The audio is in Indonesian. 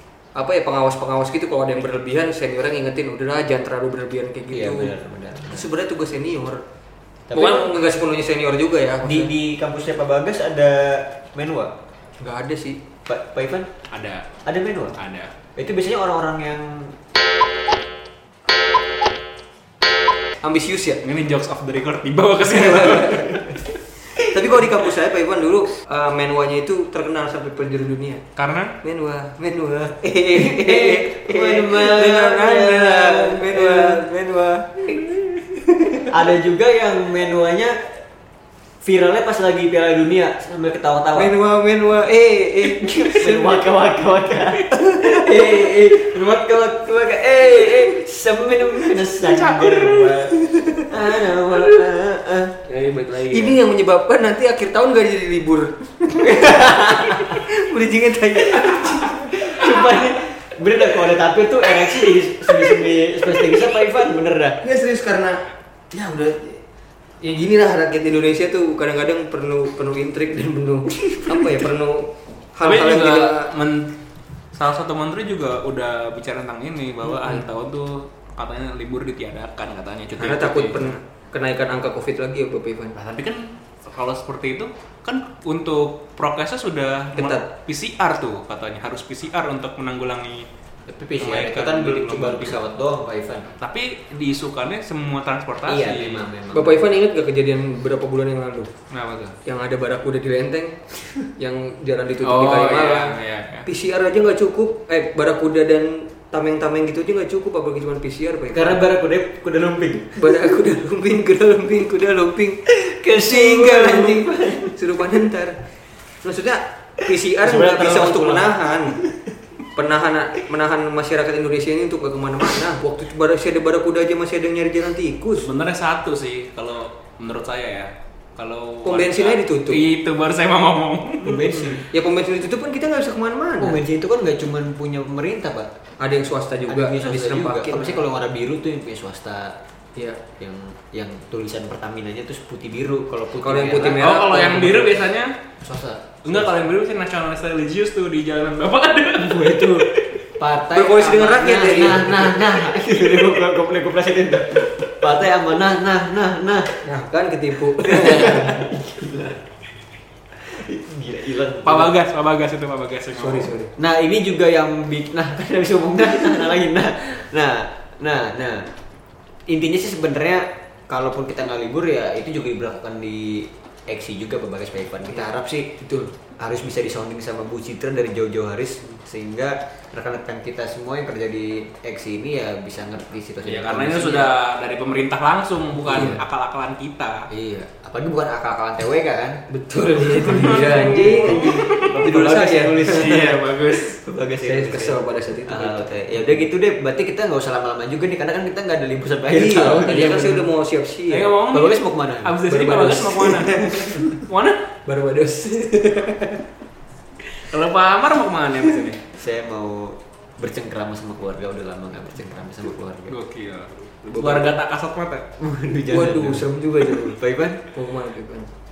apa ya pengawas-pengawas gitu kalau ada yang berlebihan seniornya ngingetin udahlah jangan terlalu berlebihan kayak gitu. Iya, benar, benar. Itu sebenarnya tugas senior. Tapi- Bukan nggak sepenuhnya senior juga ya. di maksudnya. di kampusnya Pak Bagas ada menwa nggak ada sih. Pak Pak Ivan Ada, ada menwa ada. itu biasanya orang-orang yang Ambisius ya. Ini jokes of the record dibawa ke sini. Pak. Tapi kalau di kampus saya Pak Iwan dulu eh, menwanya itu terkenal sampai penjuru dunia. Karena Menwa, menwa. Menwa, menwa, menwa, menwa. ada juga yang menwanya viralnya pas lagi Piala Dunia sambil ketawa-tawa Menwa, menwa. Eh, eh. waka waka waka eh eh waka waka waka eh eh seminum minusan Ini yang menyebabkan nanti akhir tahun gak jadi libur. Bridgingnya tanya. Sumpah ini bener dah kalau ada tapi tuh ereksi jadi semi-semi spesifiknya Pak Ivan bener dah. Nggak serius karena ya udah ya gini lah rakyat Indonesia tuh kadang-kadang penuh penuh intrik dan penuh apa ya penuh Tapi hal-hal yang juga tidak men- salah satu menteri juga udah bicara tentang ini bahwa akhir tahun tuh katanya libur ditiadakan katanya cuti. Karena takut pen- kenaikan angka COVID lagi ya Bapak Ivan. Nah, tapi kan kalau seperti itu kan untuk prokesnya sudah mel- Ketat. PCR tuh katanya harus PCR untuk menanggulangi Tapi PCR itu kan belum- baru pesawat doang Pak Ivan. tapi diisukannya semua transportasi. Iya memang memang. Bapak Ivan ingat gak kejadian beberapa bulan yang lalu? Kenapa tuh? Yang ada barakuda di Lenteng, yang jalan ditutup di Oh, Kalimalang. iya, iya, iya. PCR aja nggak cukup, eh barakuda dan tameng-tameng gitu aja nggak cukup apalagi cuma PCR Pak Ivan. Karena barak kuda kuda lumping. barakuda lumping, kuda lumping, kuda lumping, kesinggal anjing suruh panen ntar. Maksudnya PCR Sebenarnya nggak bisa terlalu untuk pulang. menahan penahan menahan masyarakat Indonesia ini untuk gak kemana-mana. Waktu bara- masih ada barakuda aja masih ada yang nyari jalan tikus. Sebenarnya satu sih kalau menurut saya ya. Kalau Pom bensinnya ditutup. Itu baru saya mau ngomong. Bensin. Ya pom bensin ditutup kan kita nggak bisa kemana-mana. Oh, bensin itu kan nggak cuma punya pemerintah Pak. ada yang swasta juga Ada yang punya swasta juga. diserempakin Tapi sih kalau warna biru tuh yang punya swasta Iya. yang yang tulisan Pertamina nya terus putih biru kalau putih Kalau yang putih merah. Oh, kalau yang biru biasanya swasta enggak kalau yang biru sih nasionalis religius tuh di jalanan Bapak ada. gue itu partai Berkoalisi dengan amanah- rakyat ya, nah gitu. nah nah gitu deh gue gue gue plesetin tuh partai amanah nah nah nah Nah, kan ketipu. gila hilang Pak Bagas, Pak Bagas itu Pak Bagas yang sorry, ngomong. sorry. Nah ini juga yang bikin nah kan habis ngomong nah, nah, nah lagi nah nah nah nah intinya sih sebenarnya kalaupun kita nggak libur ya itu juga diberlakukan di Eksi juga berbagai Evan. Kita Iya. harap sih itu harus bisa disounding sama Bu Citra dari jauh-jauh hari sehingga rekan-rekan kita semua yang kerja di Eksi ini ya bisa ngerti situasi. Iya, dan karena ini kondisinya. sudah dari pemerintah langsung, bukan Iya. akal-akalan kita. Iya, apalagi bukan akal-akalan TWK kan? Betul ya itu dia anjing, anjing. Judul saya. ya, Iya, bagus. Berbagai Saya kesel pada saat itu. ya, Ah, oke. Ya udah gitu deh, berarti kita nggak usah lama-lama juga nih, karena kan kita nggak ada libur sampai akhir Iya, tahun. tadi kan saya udah mau siap-siap. Ayo ngomong. Iya. Pak nih. Bagas mau kemana? Abis dari sini Pak Baru Bagas mau kemana? Mana? Baru wados. Kalau Pak Amar mau kemana abis ini? Saya mau bercengkrama sama keluarga, udah lama nggak bercengkrama sama keluarga. Gokil. Keluarga tak kasat mata. Waduh, jangan Waduh, dong. serem juga jauh. Pak Ivan, Pengumuman gitu.